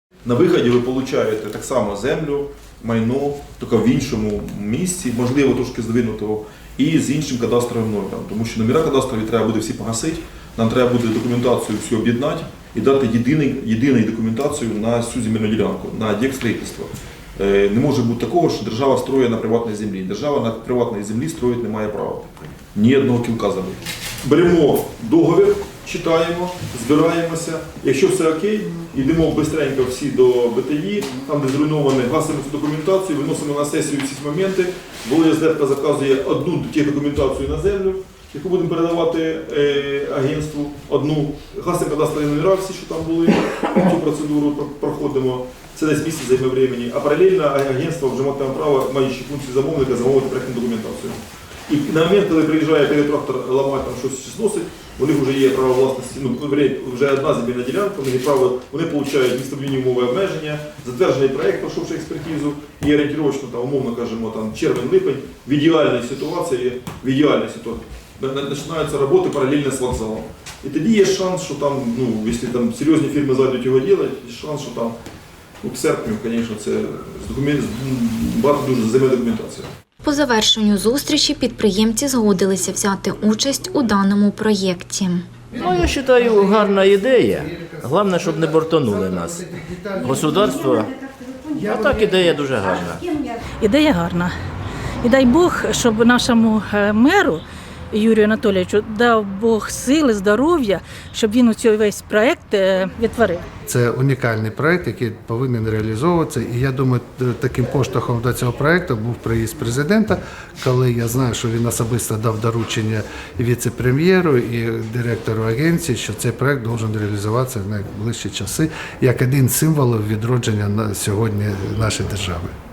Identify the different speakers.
Speaker 1: На виході ви отримуєте так само землю, майно, тільки в іншому місці, можливо, трошки здвинутого, і з іншим кадастровим номером. Тому що номера кадастрові треба буде всі погасити, нам треба буде документацію всю об'єднати і дати єдиний документацію на всю земельну ділянку, на об'єкт строїтельства. Е, Не може бути такого, що держава строїть на приватній землі. Держава на приватній землі строїть не має права. Ні одного кілка забити. Беремо договір, читаємо, збираємося. Якщо все окей, йдемо швидко всі до БТІ, там де зруйноване, гасимо цю документацію, виносимо на сесію ці моменти. Володя заказує одну документацію на землю, яку будемо передавати е, агентству. Одну гасимо кадастрові номера, всі, що там були, цю процедуру проходимо. Це десь місяць займе времени. А паралельно агентство вже матиме право, маючи функцію замовника, замовити проєктну документацію. І на момент, коли приїжджає перетрактор ламати там щось зносить, у них вже є право власності, ну вже одна земельна ділянка, вони право, вони отримують містобудівні умови обмеження, затверджений проект, пройшовши експертизу, і орієнтировочно, там, умовно кажемо, там червень-липень, в ідеальній ситуації, в ідеальній ситуації, на- на- починаються роботи паралельно з вокзалом. І тоді є шанс, що там, ну, якщо там серйозні фірми зайдуть його робити, є шанс, що там ну, к серпню, звісно, це з документ, багато дуже займе документація.
Speaker 2: По завершенню зустрічі підприємці згодилися взяти участь у даному проєкті.
Speaker 3: Ну, я вважаю, гарна ідея. Головне, щоб не бортонули нас. Государство, а так ідея дуже гарна.
Speaker 4: Ідея гарна. І дай Бог, щоб нашому е, меру Юрію Анатолійовичу. Дав Бог сили, здоров'я, щоб він у цей весь проект е, відтворив.
Speaker 5: Це унікальний проект, який повинен реалізовуватися. І я думаю, таким поштовхом до цього проекту був приїзд президента, коли я знаю, що він особисто дав доручення віце-прем'єру і директору агенції, що цей проект має реалізуватися в найближчі часи як один з символів відродження на сьогодні нашої держави.